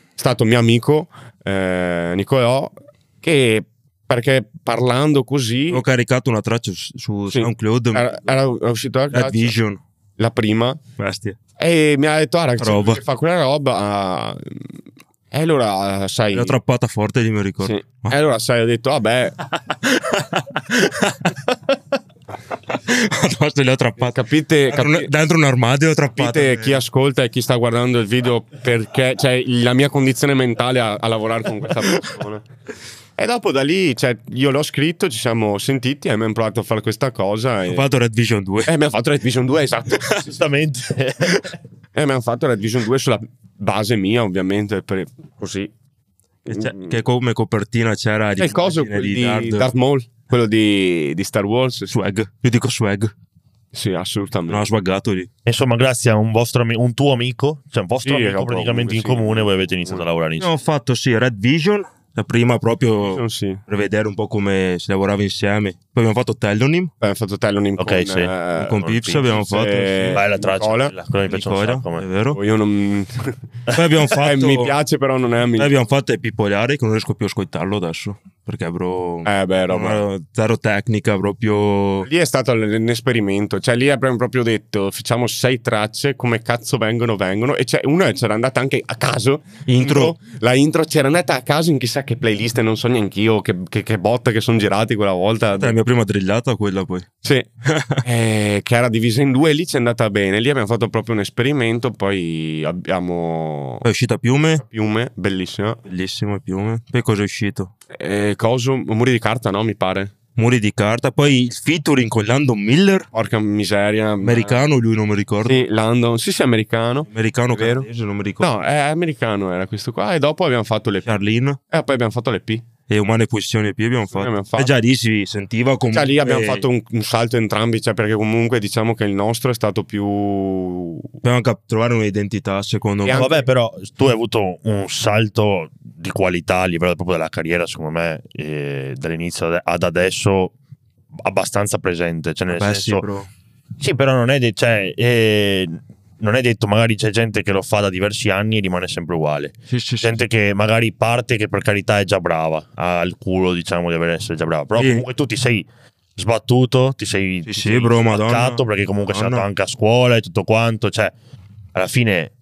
stato mio amico eh, Nicolò, che perché parlando così ho caricato una traccia su, su Sì. SoundCloud, era, era uscito dal Ad calcio, Vision. la prima, Bestia. e mi ha detto, ah Roba. ragazzi, fa quella roba, ah, e allora, sai... L'ho trappata forte, lì mi ricordo. sì. E allora, sai, ho detto, vabbè, Forse l'ho trappata. Eh, capite, Dentro, capite, un- dentro un armadio l'ho trappata. Capite chi ascolta e chi sta guardando il video perché cioè, la mia condizione mentale a, a lavorare con questa persona. E dopo da lì cioè, io l'ho scritto, ci siamo sentiti e abbiamo provato a fare questa cosa. Ho E, fatto Red Vision 2. e abbiamo Eh, fatto Red Vision 2, esatto. Giustamente. e abbiamo fatto Red Vision 2 sulla base mia, ovviamente, per- così. Che, c'è- che come copertina c'era È il coso quello di Darth Maul, quello di, di Star Wars. Sì, Swag. Io dico swag. Sì, assolutamente. Non ho swaggato lì. Insomma, grazie a un, vostro, ami- un tuo amico, cioè un vostro Sì, amico proprio, praticamente in comunque sì. comune, voi avete iniziato a lavorare Io insieme. ho fatto sì Red Vision, la prima proprio Vision, sì. per vedere un po' come si lavorava insieme. Poi abbiamo fatto Telonym Abbiamo fatto Telonym Ok, con, sì. eh, con con Pips, Pips, abbiamo fatto eh, sì. Bella traccia, Nicola. quella, quella mi piace un Nicola, sacco a me. è vero. io non... Poi abbiamo fatto Eh, mi piace, però non è a Noi me. abbiamo fatto Epipolare che non riesco più a ascoltarlo adesso perché bro Eh, beh, non roba. ho zero tecnica proprio Lì è stato l- un esperimento, cioè lì abbiamo proprio detto facciamo sei tracce, come cazzo vengono, vengono, e c'è una c'era andata anche a caso, intro la intro c'era andata a caso in chissà che playlist, non so neanch'io che, che, che botte che sono girati quella volta, È la mia prima drillata quella poi Sì. Eh, che era divisa in due, lì ci è andata bene, lì abbiamo fatto proprio un esperimento, poi abbiamo poi è uscita Piume Piume, bellissima, bellissimo Piume poi cosa è uscito Eh, Coso, Muri di carta, no, mi pare, Muri di carta poi il featuring con Landon Miller porca miseria, americano lui non mi ricordo Sì, Landon, sì sì, americano. americano Vero. canadese non mi ricordo No, è americano era questo qua. E dopo abbiamo fatto l'EP. Charlene E poi abbiamo fatto l'EP. e Umane Posizioni più abbiamo fatto. abbiamo fatto. e già lì si sentiva eh, comunque Cioè, lì abbiamo fatto un, un salto entrambi, cioè, perché comunque diciamo che il nostro è stato più. dobbiamo cap- trovare un'identità secondo E me anche- Vabbè, però tu hai avuto un salto di qualità a livello proprio della carriera, secondo me, eh, dall'inizio ad- ad adesso abbastanza presente. Cioè, nel Beh, sì, senso, bro. Sì, però non è, de- cioè, eh, non è detto, magari c'è gente che lo fa da diversi anni e rimane sempre uguale. Sì, sì, sì. Gente che magari parte che per carità è già brava, ha il culo diciamo di aver essere già brava, però Sì. comunque tu ti sei sbattuto, ti sei, Sì, ti sì, sei bro, spaccato, Madonna. perché comunque sei andato Madonna. anche a scuola e tutto quanto, cioè alla fine